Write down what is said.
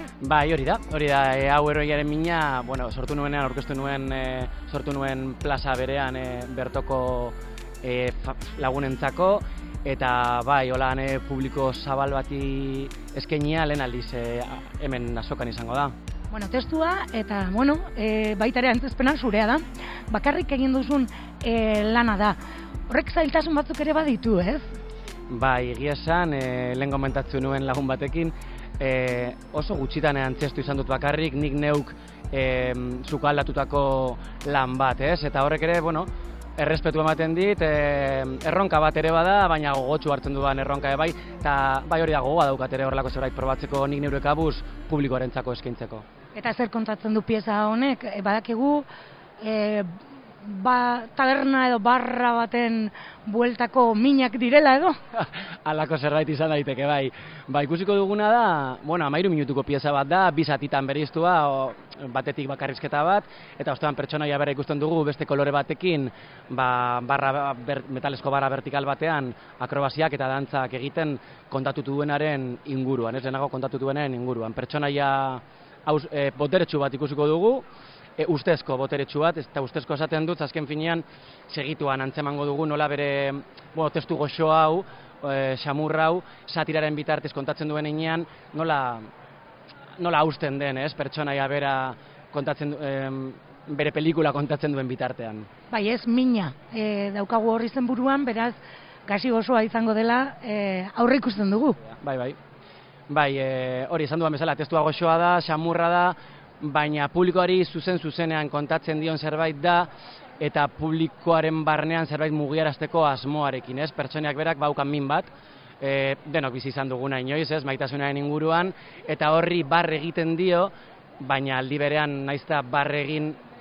Bai, hori da, hori da, e, hau eroiaren mina, bueno, sortu nuenean, aurkeztu nuen, e, sortu nuen plaza berean e, bertoko e, lagunentzako, eta bai, holan e, publiko zabal bati eskenia lehen aldiz e, hemen azokan izango da. Bueno, testua eta bueno, e, baita ere antzezpena zurea da. Bakarrik egin duzun e, lana da. Horrek zailtasun batzuk ere baditu, ez? Bai, egia esan, e, lehen gomentatzu nuen lagun batekin, e, oso gutxitan antzestu izan dut bakarrik, nik neuk e, zukaldatutako lan bat, ez? Eta horrek ere, bueno, errespetu ematen dit, e, erronka bat ere bada, baina gogotsu hartzen dudan erronka bai, eta bai hori da gogoa daukat ere horrelako zerbait probatzeko nik neure kabuz publikoarentzako eskaintzeko. Eta zer kontatzen du pieza honek, badakigu, e, ba, taberna edo barra baten bueltako minak direla edo? Alako zerbait izan daiteke, bai. Ba, ikusiko duguna da, bueno, amairu minutuko pieza bat da, bizatitan beriztua, o, batetik bakarrizketa bat, eta ostean pertsonaia bera ikusten dugu beste kolore batekin, ba, barra, ber, metalesko barra vertikal batean, akrobasiak eta dantzak egiten kontatutu duenaren inguruan, ez denago kontatutu duenaren inguruan. Pertsonaia haus, e, boteretsu bat ikusiko dugu, e, ustezko boteretsu bat, eta ustezko esaten dut, azken finean, segituan antzemango dugu, nola bere, bueno, testu goxo hau, e, xamurra hau, satiraren bitartez kontatzen duen inean, nola, nola hausten den, ez, pertsonaia bera kontatzen e, bere pelikula kontatzen duen bitartean. Bai, ez mina e, daukagu horri zen buruan, beraz, gasi gozoa izango dela, e, aurre ikusten dugu. Bai, bai. Bai, e, hori esan duan bezala, testua goxoa da, xamurra da, baina publikoari zuzen zuzenean kontatzen dion zerbait da eta publikoaren barnean zerbait mugiarazteko asmoarekin, ez? Pertsoneak berak baukan min bat, e, denok bizi izan duguna inoiz, ez? Maitasunaren inguruan eta horri barre egiten dio, baina aldi berean naizta barre egin